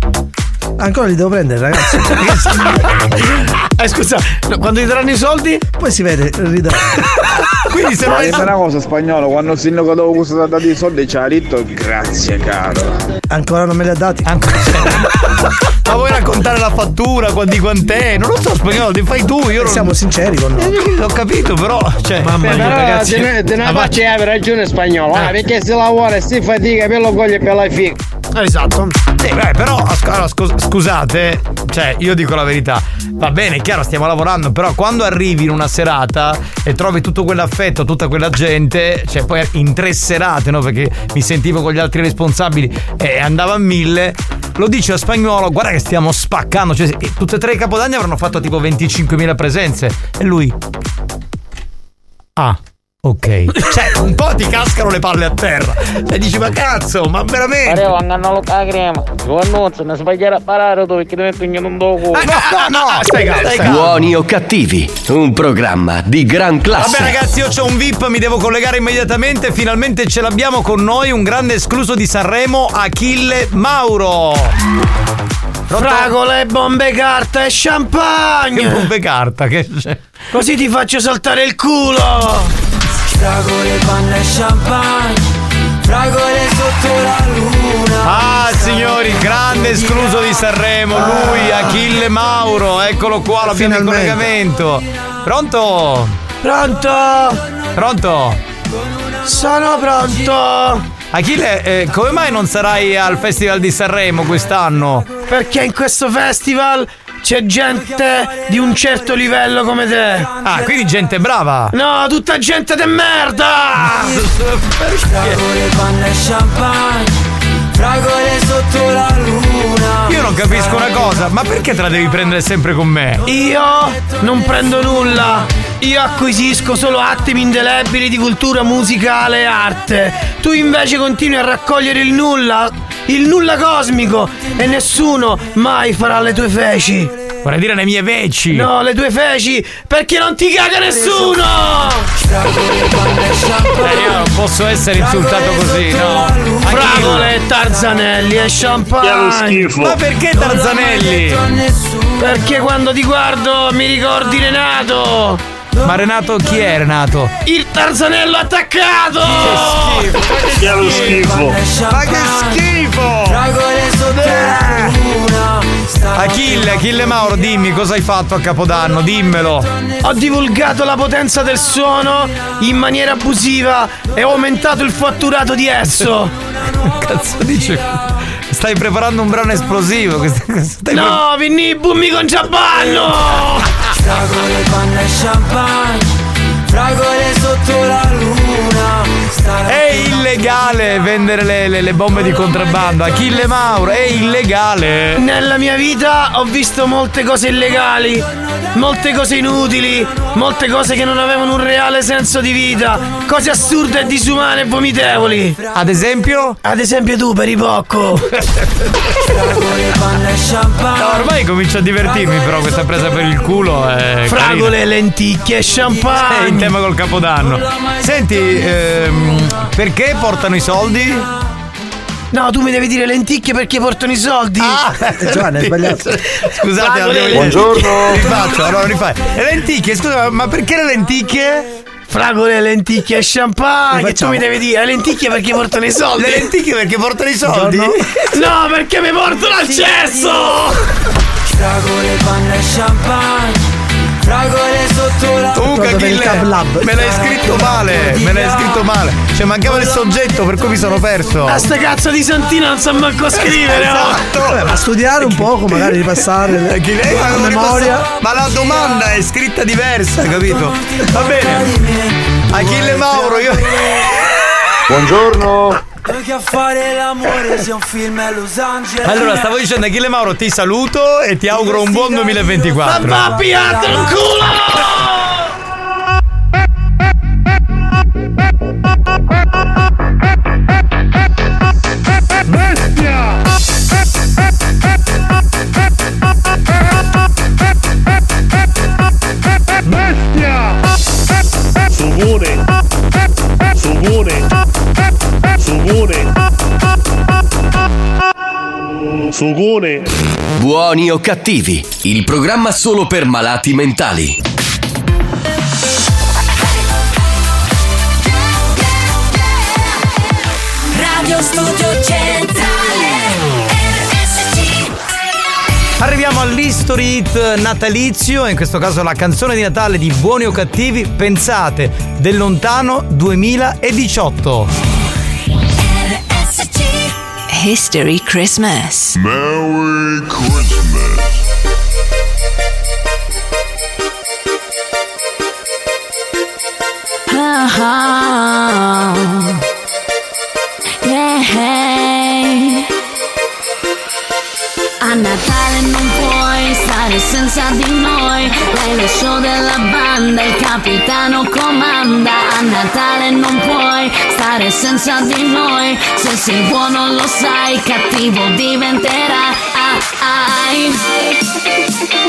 Ancora li devo prendere, ragazzi. Eh, scusa, no, quando ti daranno i soldi? Poi si vede, riderò. Quindi se non dimmi una cosa spagnolo, quando il sindaco dopo questo ha dato i soldi ci ha detto grazie caro. Ancora non me li ha dati. Ma vuoi raccontare la fattura? qua- Di quant'è? Non lo so, spagnolo, ti fai tu, io non. Siamo sinceri con noi. Eh, Ho capito, però. Cioè, Mamma mia, Però ragazzi. te ne, te ne Ah, faccio avere ragione spagnolo, ah, perché si lavora e si fatica per lo cogliere per la figa. Esatto. Sì, beh, però allora, scus- scusate, cioè io dico la verità, va bene, è chiaro, stiamo lavorando, però quando arrivi in una serata e trovi tutto quell'affetto, tutta quella gente, cioè poi in tre serate, no? Perché mi sentivo con gli altri responsabili e andava a mille, lo dice a spagnolo, guarda che stiamo spaccando, cioè tutte e tre i capodanni avranno fatto tipo 25.000 presenze e lui... Ah. Ok, cioè un po' ti cascano le palle a terra e dici ma cazzo, ma veramente? Arrivo, hanno la crema. Giovanni, non sbagliare a parare tu perché ti metto in un dopo. Ah, no, no, stai calmo, stai calmo. Buoni o cattivi, un programma di gran classe. Vabbè ragazzi, io ho un VIP, mi devo collegare immediatamente. Finalmente ce l'abbiamo con noi, un grande escluso di Sanremo, Achille Mauro. Fragole, bombe carta e Che champagne. bombe carta, che c'è? Così ti faccio saltare il culo. Fragole, panna e champagne fragole sotto la luna. Ah, signori, grande escluso di Sanremo, lui, Achille Mauro, eccolo qua, l'abbiamo in Finalmente. collegamento. Pronto? Pronto? Pronto? Sono pronto. Achille, eh, come mai non sarai al Festival di Sanremo quest'anno? Perché in questo festival c'è gente di un certo livello come te. Ah, quindi gente brava. No, tutta gente de merda! Fragole, panna e champagne, fragole sotto la luna. Io non capisco una cosa, ma perché te la devi prendere sempre con me? Io non prendo nulla. Io acquisisco solo attimi indelebili di cultura musicale e arte. Tu invece continui a raccogliere il nulla, il nulla cosmico e nessuno mai farà le tue feci. Vorrei dire le mie veci. No, le tue feci, perché non ti caga nessuno! Eh, io non posso essere insultato così, no. Fragole, Tarzanelli e champagne. Ma perché Tarzanelli? Perché quando ti guardo mi ricordi Renato. Ma Renato chi è Renato? Il Tarzanello attaccato! Che schifo. Ma che schifo! Fragole sotto la luna. Achille, Achille Mauro, dimmi cosa hai fatto a Capodanno, dimmelo. Ho divulgato la potenza del suono in maniera abusiva e ho aumentato il fatturato di esso. Cazzo dice? Stai preparando un brano esplosivo. che stai- No, Vinni, bummi con Giabbanno! Fragole, panna e champagne, fragole sotto la luna. È illegale vendere le, le- le bombe di contrabbando. Achille Mauro, è illegale. Nella mia vita ho visto molte cose illegali, molte cose inutili, molte cose che non avevano un reale senso di vita, cose assurde e disumane e vomitevoli. Ad esempio? Ad esempio tu, Peripocco. Fragole, panna e champagne. No, ormai comincio a divertirmi, però questa presa per il culo è. Fragole, lenticchie e È in champagne. tema col capodanno. Senti, ehm, perché portano i soldi? No, tu mi devi dire lenticchie perché portano i soldi. Giovanni, hai sbagliato. Scusate, Fragole, devo- Buongiorno. Rifaccio, allora rifai. Le lenticchie, scusa, ma perché le lenticchie? Fragole, lenticchie e champagne. Tu mi devi dire le lenticchie perché portano i soldi. Le lenticchie perché portano i soldi? No, perché mi portano al cesso. Fragole, panna e champagne, fragole sotto la Comunque Achille, me l'hai scritto male, me l'hai scritto male. Cioè mancava il soggetto per cui mi sono perso. A sta cazzo di Santina non sa manco scrivere. oh. Esatto. Ma studiare un poco, magari ripassare le- Achille, eh, ma la memoria. Ma la domanda è scritta diversa, capito? Va bene. Achille Mauro, io. Buongiorno. Che a fare l'amore sia un film a Los Angeles. Allora, stavo dicendo Achille Mauro, ti saluto e ti auguro un buon 2024. Ma va piatto un culo! Sugone. Sugone. Sugone. Sugone. Buoni o cattivi, il programma solo per malati mentali. Radio Studio Centrale RSC Arriviamo all'History Hit natalizio, in questo caso la canzone di Natale di Buoni o Cattivi, pensate, del lontano 2018. History Christmas Merry Christmas. Ah, yeah. Natale non puoi stare senza di noi. Lei lo show della banda, il capitano comanda. A Natale non puoi stare senza di noi. Se sei buono lo sai, cattivo diventerai